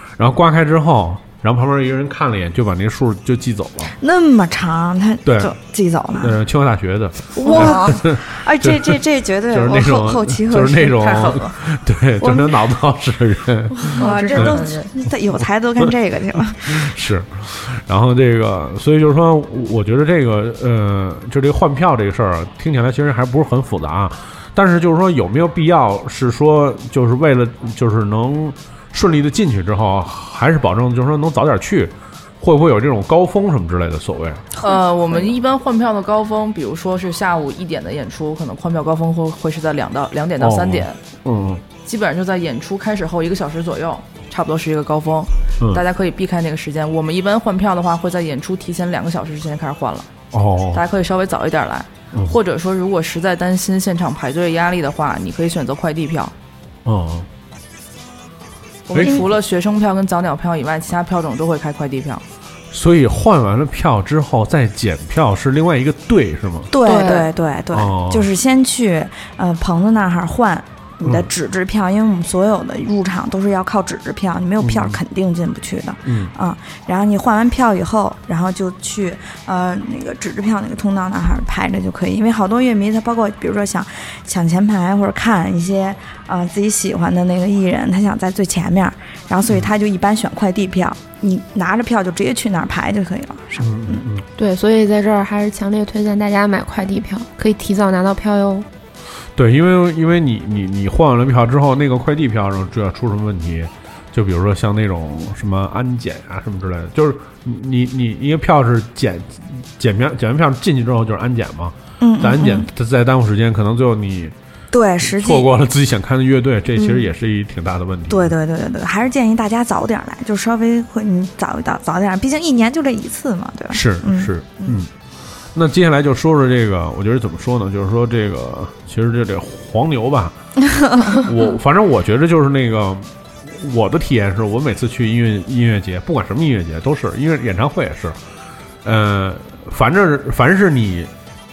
然后刮开之后，然后旁边一个人看了一眼就把那数就记走了。那么长，他对就记走了。呃，清华大学的，哇，哎，这这这绝对就是我那种后后期就是那种太狠了， 对，就我是那脑子好使的人啊哇，啊嗯这都他有才都干这个去了。是。然后这个，所以就是说，我我觉得这个呃，就这个换票这个事儿，啊听起来其实还不是很复杂啊。但是就是说，有没有必要是说，就是为了就是能顺利的进去之后，啊还是保证就是说能早点去，会不会有这种高峰什么之类的所谓？呃，我们一般换票的高峰，比如说是下午一点的演出，可能换票高峰会会是在两到两点到三点，嗯基本上就在演出开始后一个小时左右，差不多是一个高峰，嗯大家可以避开那个时间。我们一般换票的话，会在演出提前两个小时之前开始换了，哦大家可以稍微早一点来。嗯或者说，如果实在担心现场排队压力的话，你可以选择快递票。嗯我们哎除了学生票跟早鸟票以外，其他票种都会开快递票。所以换完了票之后再检票是另外一个队是吗？ 对对对对对哦，就是先去呃棚子那儿换你的嗯纸质票，因为我们所有的入场都是要靠纸质票，你没有票肯定进不去的。嗯啊，然后你换完票以后，然后就去呃那个纸质票那个通道那儿排着就可以，因为好多乐迷他包括比如说想抢前排或者看一些啊、呃自己喜欢的那个艺人，他想在最前面儿，然后所以他就一般选快递票，你拿着票就直接去那儿排就可以了。是吧嗯嗯嗯。对，所以在这儿还是强烈推荐大家买快递票，可以提早拿到票哟。对，因为因为你你你换完了票之后，那个快递票上主要出什么问题？就比如说像那种什么安检啊什么之类的，就是你你你一个票是检检票检完票进去之后就是安检嘛，嗯，在安检嗯嗯再耽误时间，可能最后你对，实际错过了自己想看的乐队，这其实嗯也是一挺大的问题。对对对对对，还是建议大家早点来，就稍微会你早一早早点，毕竟一年就这一次嘛，对吧？是嗯是，嗯。那接下来就说说这个，我觉得怎么说呢？就是说这个，其实这这黄牛 吧，我反正我觉得就是那个，我的体验是我每次去音乐音乐节，不管什么音乐节都是，音乐演唱会也是，呃，反正凡是你